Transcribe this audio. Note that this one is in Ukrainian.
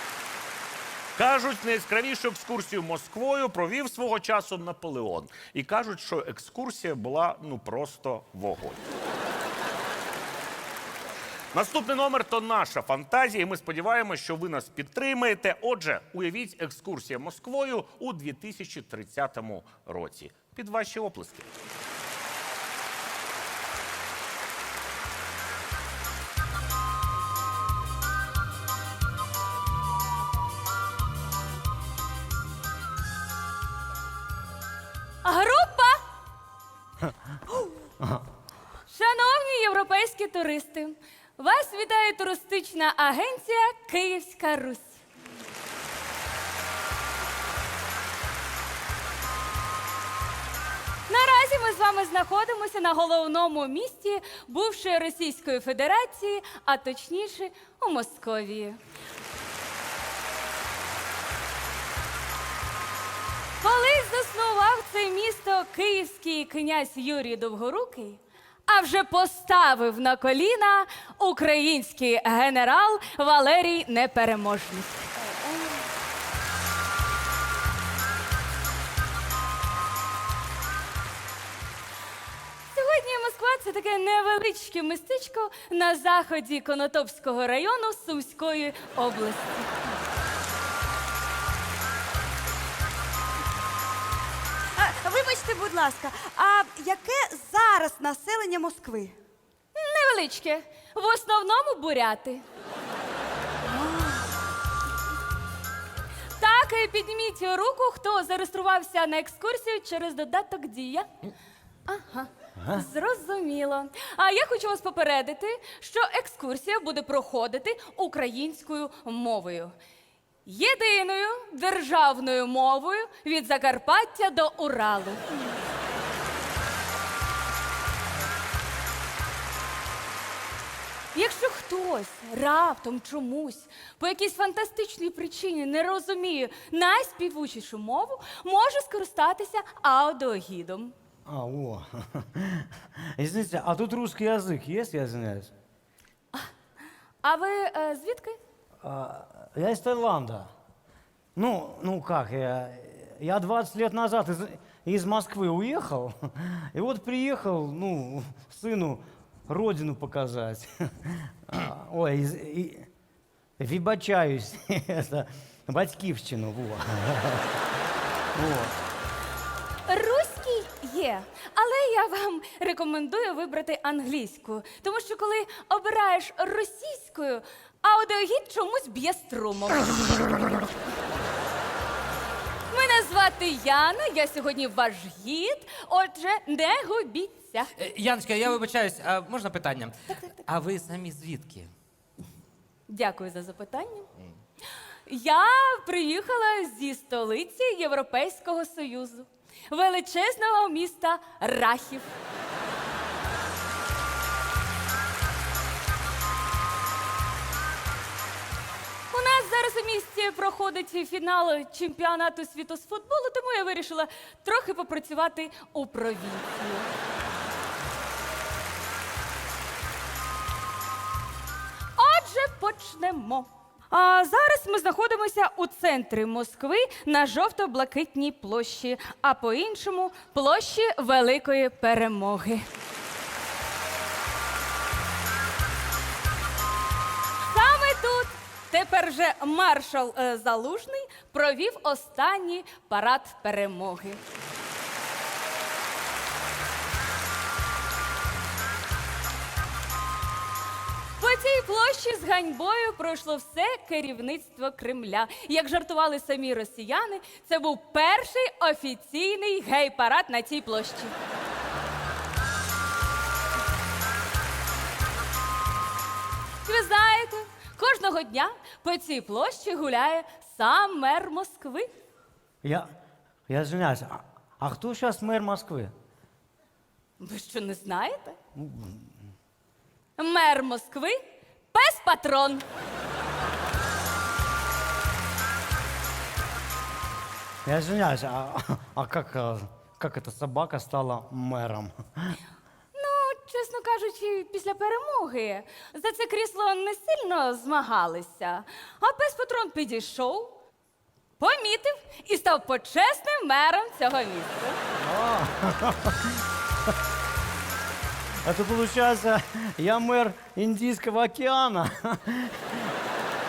Кажуть, найяскравішу екскурсію Москвою провів свого часу Наполеон. І кажуть, що екскурсія була ну просто вогонь. Наступний номер то наша фантазія. і Ми сподіваємося, що ви нас підтримаєте. Отже, уявіть екскурсія Москвою у 2030 році. Під ваші оплески. Туристи, вас вітає туристична агенція Київська Русь. Наразі ми з вами знаходимося на головному місті бувшої Російської Федерації, а точніше у Московії. Колись заснував це місто київський князь Юрій Довгорукий, а вже поставив на коліна український генерал Валерій Непереможний. Сьогодні Москва це таке невеличке містечко на заході Конотопського району Сумської області. Вибачте, будь ласка, а яке зараз населення Москви? Невеличке. В основному буряти. Так, е, підніміть руку, хто зареєструвався на екскурсію через додаток Дія. Ага. Зрозуміло. А я хочу вас попередити, що екскурсія буде проходити українською мовою. Єдиною державною мовою від Закарпаття до Уралу. Якщо хтось раптом чомусь по якійсь фантастичній причині не розуміє найспівучішу мову, може скористатися аудіогідом. А, о. Извините, а тут русский язык есть, я извиняюсь? А ви е, звідки? Я из Таиланда. Ну, ну как, я, я 20 лет назад из, из Москвы уехал, и вот приехал, ну, сыну родину показать. Ой, из, и, вибачаюсь, это батьківщину. Во. Вот. Руський є, але я вам рекомендую вибрати англійську, тому що коли обираєш російською, аудіогід чомусь б'є струмом. Мене звати Яна, я сьогодні ваш гід, отже, не губіться. Е, Яночка, я вибачаюсь, а можна питання? А ви самі звідки? Дякую за запитання. Я приїхала зі столиці Європейського Союзу, величезного міста Рахів. У місті проходить фінал чемпіонату світу з футболу, тому я вирішила трохи попрацювати у провінції. Отже, почнемо. А зараз ми знаходимося у центрі Москви на жовто-блакитній площі, а по-іншому площі Великої Перемоги. Тепер вже маршал е, Залужний провів останній парад перемоги. По цій площі з ганьбою пройшло все керівництво Кремля. Як жартували самі росіяни, це був перший офіційний гей-парад на цій площі. Ви знаєте, Кожного дня по цій площі гуляє сам мер Москви. Я. Я звиняюся. А, а хто зараз мер Москви? Ви що не знаєте? Мер Москви пес патрон. Я звиняюся, а, а как, э, как эта собака стала мэром? Кажучи, після перемоги за це крісло не сильно змагалися. А пес патрон підійшов, помітив і став почесним мером цього міста. Это получается, я мэр Индийского океана.